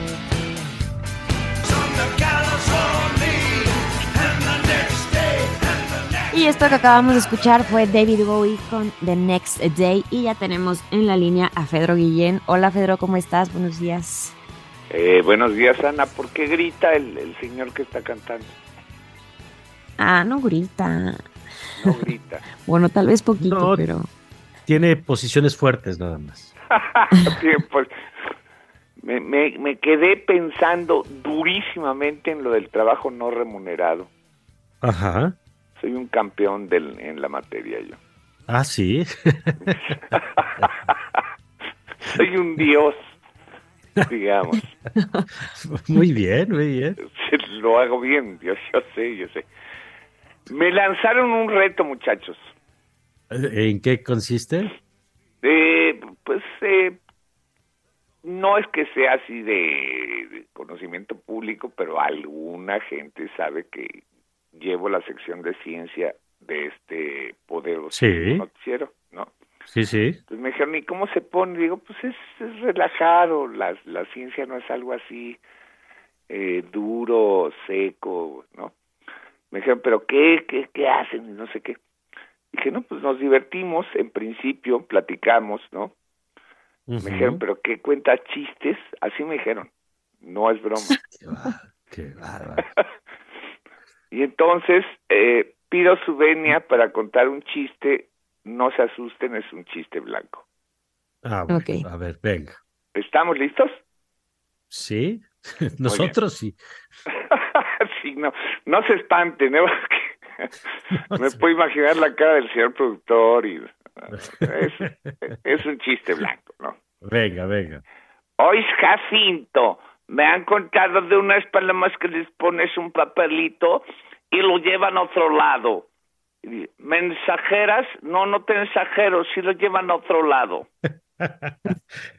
Y esto que acabamos de escuchar fue David Bowie con The Next Day y ya tenemos en la línea a Fedro Guillén. Hola Fedro, ¿cómo estás? Buenos días. Eh, buenos días Ana, ¿por qué grita el, señor que está cantando? Ah, no grita. No grita. bueno, tal vez poquito, pero... Tiene posiciones fuertes nada más. pues, me, me, me quedé pensando durísimamente en lo del trabajo no remunerado. Ajá. Soy un campeón del, en la materia yo. Ah, sí. Soy un dios, digamos. Muy bien, muy bien. Lo hago bien, yo, yo sé, yo sé. Me lanzaron un reto, muchachos. ¿En qué consiste? Eh, pues eh, no es que sea así de, conocimiento público, pero alguna gente sabe que llevo la sección de ciencia de este poderoso noticiero, ¿no? Sí, sí. Entonces me dijeron, ¿y cómo se pone? Digo, pues es, relajado, la, la ciencia no es algo así eh, duro, seco, ¿no? Me dijeron, ¿pero qué, qué, qué hacen? No sé qué. Dije, no, pues nos divertimos, en principio, platicamos, ¿no? Me dijeron, ¿pero qué cuenta chistes? Así me dijeron, no es broma. qué, Y entonces eh, pido su venia para contar un chiste. No se asusten, es un chiste blanco. Ah, bueno, a ver, venga. ¿Estamos listos? Sí, nosotros sí. sí, no, no se espanten, ¿eh? me puedo imaginar la cara del señor productor y es, es un chiste blanco, ¿no? Venga, venga. Hoy Jacinto me han contado de unas palomas que les pones un papelito y lo llevan a otro lado. Mensajeras, no, no te mensajero, sí lo llevan a otro lado.